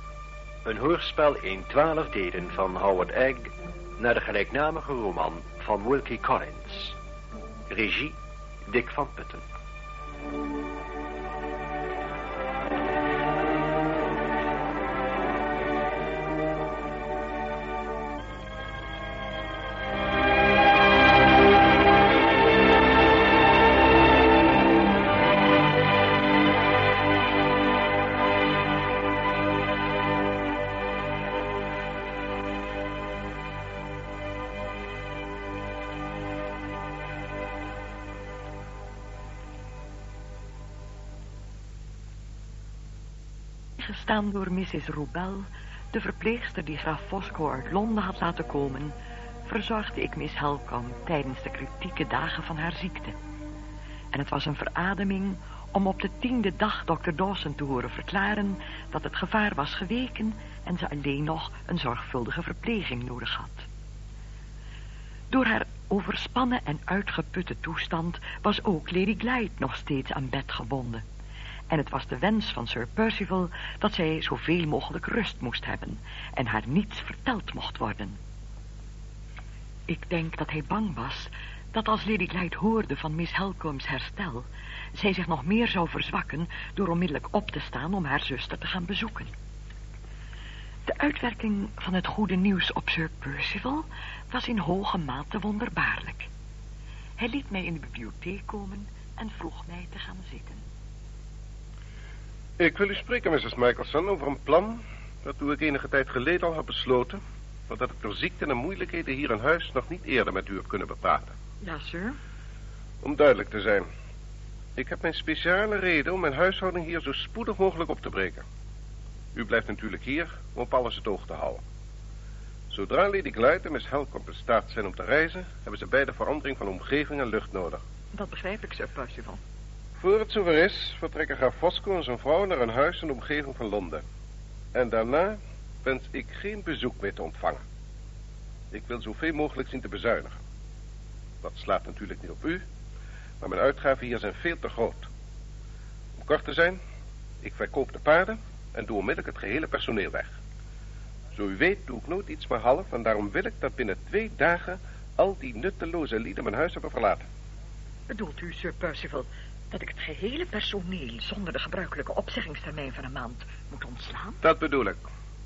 Een hoorspel in twaalf delen van Howard Egg naar de gelijknamige roman van Wilkie Collins. Regie Dick van Putten. Gestaan door Mrs. Roubel, de verpleegster die graaf Fosco uit Londen had laten komen, verzorgde ik Miss Helcom tijdens de kritieke dagen van haar ziekte. En het was een verademing om op de tiende dag dokter Dawson te horen verklaren dat het gevaar was geweken en ze alleen nog een zorgvuldige verpleging nodig had. Door haar overspannen en uitgeputte toestand was ook Lady Glyde nog steeds aan bed gebonden. En het was de wens van Sir Percival dat zij zoveel mogelijk rust moest hebben en haar niets verteld mocht worden. Ik denk dat hij bang was dat als Lady Glyde hoorde van Miss Helcomb's herstel, zij zich nog meer zou verzwakken door onmiddellijk op te staan om haar zuster te gaan bezoeken. De uitwerking van het goede nieuws op Sir Percival was in hoge mate wonderbaarlijk. Hij liet mij in de bibliotheek komen en vroeg mij te gaan zitten. Ik wil u spreken, Mrs. Michelson, over een plan dat toen ik enige tijd geleden al had besloten, maar dat ik door ziekte en moeilijkheden hier in huis nog niet eerder met u heb kunnen bepraten. Ja, sir. Om duidelijk te zijn. Ik heb mijn speciale reden om mijn huishouding hier zo spoedig mogelijk op te breken. U blijft natuurlijk hier om op alles het oog te houden. Zodra Lady Glyde en Miss Helcomb in staat zijn om te reizen, hebben ze beide verandering van omgeving en lucht nodig. Dat begrijp ik, Sir Percival. Voor het zover is, vertrekken graaf Fosco en zijn vrouw naar een huis in de omgeving van Londen. En daarna wens ik geen bezoek meer te ontvangen. Ik wil zoveel mogelijk zien te bezuinigen. Dat slaat natuurlijk niet op u, maar mijn uitgaven hier zijn veel te groot. Om kort te zijn, ik verkoop de paarden en doe onmiddellijk het gehele personeel weg. Zo u weet doe ik nooit iets maar half en daarom wil ik dat binnen twee dagen al die nutteloze lieden mijn huis hebben verlaten. Bedoelt u, Sir Percival, dat ik het gehele personeel zonder de gebruikelijke opzeggingstermijn van een maand moet ontslaan? Dat bedoel ik.